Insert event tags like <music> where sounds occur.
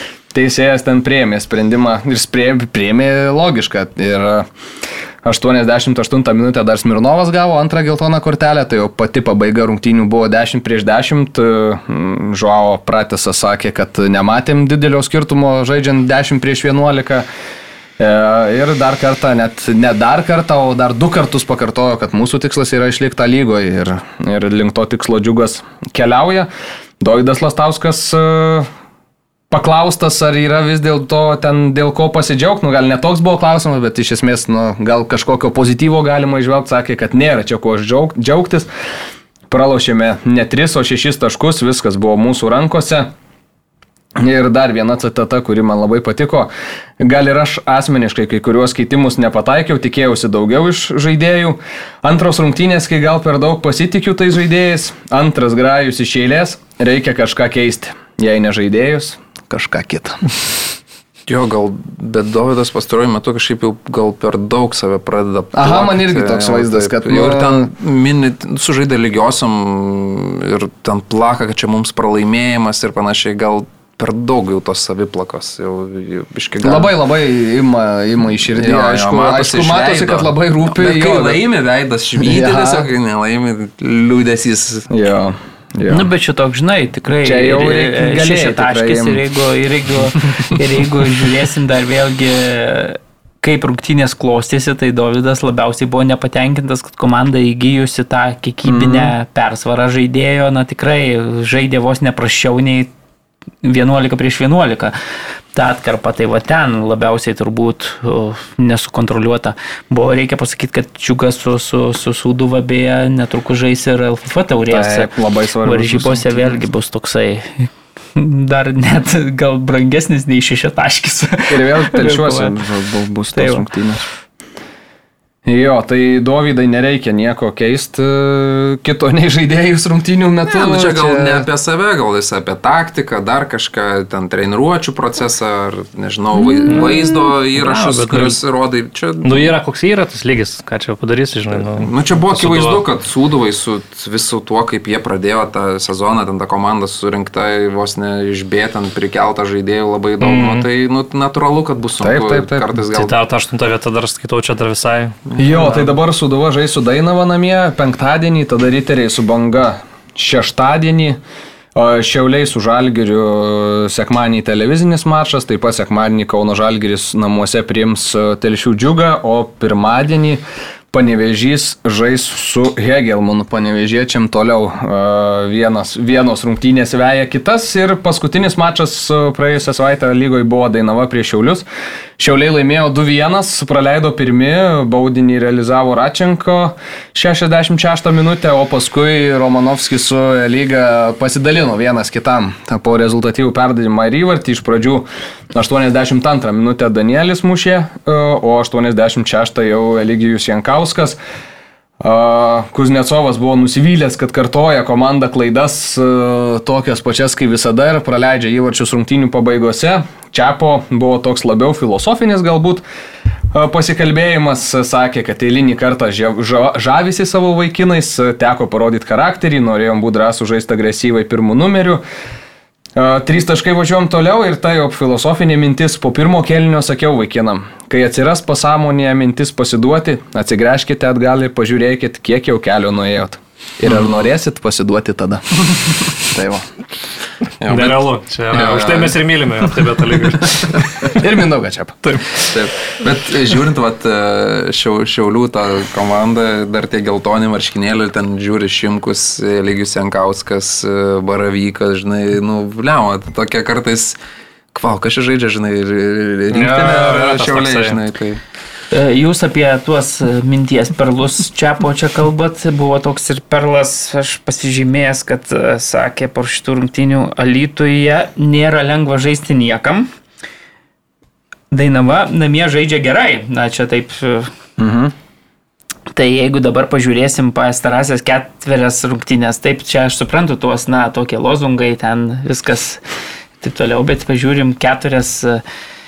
teisėjas ten priėmė sprendimą ir priėmė logišką. Ir 88 minutę dar Smirnovas gavo antrą geltoną kortelę, tai jau pati pabaiga rungtynių buvo 10 prieš 10. Žuavo Pratesas sakė, kad nematėm didelio skirtumo žaidžiant 10 prieš 11. E, ir dar kartą, net ne dar kartą, o dar du kartus pakartojo, kad mūsų tikslas yra išlikti lygoje ir, ir link to tikslo džiugas keliauja. Dovydas Lastauskas paklaustas, ar yra vis dėlto ten dėl ko pasidžiaugti, nu gal netoks buvo klausimas, bet iš esmės, nu, gal kažkokio pozityvo galima išvelgti, sakė, kad nėra čia ko džiaug, džiaugtis. Pralošėme ne 3, o 6 taškus, viskas buvo mūsų rankose. Ir dar viena citata, kuri man labai patiko. Gal ir aš asmeniškai kai kuriuos keitimus nepataikiau, tikėjausi daugiau iš žaidėjų. Antros rungtynės, kai gal per daug pasitikiu tai žaidėjais. Antras grajus iš eilės, reikia kažką keisti. Jei ne žaidėjus, kažką kitą. Jo, gal, bet Davidas pastaruoju metu kažkaip jau gal per daug save pradeda. Plakti. Aha, man irgi toks vaizdas, kad... Jau ir ten mini, sužaidė lygiosiam ir ten plaka, kad čia mums pralaimėjimas ir panašiai, gal per daug jau tos saviplakos. Jau, jau gal... Labai labai ima, ima iš širdį. Jo, aišku, jo, matosi, aišku, matosi, kad labai rūpi. Bet, kai jo, laimi veidas švyti, <laughs> tiesiog kai nelaimi liūdėsys. Jo. Jo. Nu, bet šitoks, žinai, tikrai čia jau šeši taškis ir jeigu, ir, jeigu, ir jeigu žiūrėsim dar vėlgi kaip rungtynės klostėsi, tai Davidas labiausiai buvo nepatenkintas, kad komanda įgyjusi tą kiekybinę mm. persvarą žaidėjo, na tikrai žaidė vos neprašiau nei 11 prieš 11 tą atkarpą, tai va ten labiausiai turbūt nesukontroliuota. Buvo, reikia pasakyti, kad Čiukas su, su, su Sūduva beje netrukus žais ir LFF taurės. Taip, labai svarbu. Varžybose vėlgi bus toksai dar net gal brangesnis nei šešiataškis. Ir vėl telšiuosi <laughs> bus tos rungtynės. Jo, tai Dovydai nereikia nieko keisti kito nei žaidėjus rungtynių metu. Ne, nu čia gal čia... ne apie save, gal jis apie taktiką, dar kažką, ten treniruočių procesą, ar nežinau, mm. vaizdo įrašus, ja, kuriuos rodai. Čia... Nu yra koks yra tas lygis, ką čia padarysi, žinai. Nu, nu čia buvo akivaizdu, kad Sūduvai su visu tuo, kaip jie pradėjo tą sezoną, ten ta komanda surinkta vos ne išbėtant prikeltą žaidėjų labai daug, mm. nu, tai nu, natūralu, kad bus sunku. Taip, taip, taip. Kartais gal. Tai ta aštunta vieta dar skaitau čia dar visai. Jo, tai dabar Suduva žais su Dainava namie, penktadienį, tada riteriai su banga šeštadienį. Šiauliai su Žalgiriu sekmanį televizinis mačas, taip pat sekmanį Kauno Žalgiris namuose priims telšių džiugą, o pirmadienį Panevežys žais su Hegelmanu, panevežiečiam toliau vienas, vienos rungtynės veja kitas ir paskutinis mačas praėjusią savaitę lygoje buvo Dainava prieš Šiaulius. Šiauliai laimėjo 2-1, praleido pirmi, baudinį realizavo Račenko 66 minutę, o paskui Romanovskis su lyga pasidalino vienas kitam po rezultatyvų perdavimą ir įvartį. Iš pradžių 82 minutę Danielis mušė, o 86 jau Eligijus Jankaus. Jankauskas. Kuznecovas buvo nusivylęs, kad kartoja komanda klaidas tokias pačias kaip visada ir praleidžia įvarčius rungtynių pabaigose. Čiapo buvo toks labiau filosofinis galbūt pasikalbėjimas, sakė, kad eilinį kartą žavisi savo vaikinais, teko parodyti charakterį, norėjom būti drąsų žaisti agresyvai pirmų numerių. Trys taškai važiuojam toliau ir tai jau filosofinė mintis. Po pirmo kelnio sakiau vaikinam, kai atsiras pasąmonėje mintis pasiduoti, atsigręžkite atgal ir pažiūrėkit, kiek jau kelio nuėjot. Ir ar norėsit pasiduoti tada. <laughs> tai va. Nerealu. Čia, Jo, už tai mes ir mylime, bet lygiai. <laughs> Ir Mindauga čia. Taip. Taip. Bet e, žiūrint, vat, e, šiau, Šiaulių tą komandą, dar tie geltoni marškinėliai, ten žiūri Šimkus, e, Lygius Jankauskas, Baravykas, žinai, nu, bliamo, tokie kartais, kval, kažkas žaidžia, žinai, ir- ir- ir rinktinė, tas Šiauliai, žinai, tai. E, Jūs apie tuos e, minties perlus čia po čia kalbat, buvo toks ir perlas, aš pasižymėjęs, kad e, sakė po šitų rungtinių Alytuje nėra lengva žaisti niekam. Dainava namie žaidžia gerai, na čia taip. Mhm. Tai jeigu dabar pažiūrėsim pastarąsias ketverias rungtynės, taip čia aš suprantu tuos, na, tokie lozungai, ten viskas taip toliau, bet pažiūrim ketverias e,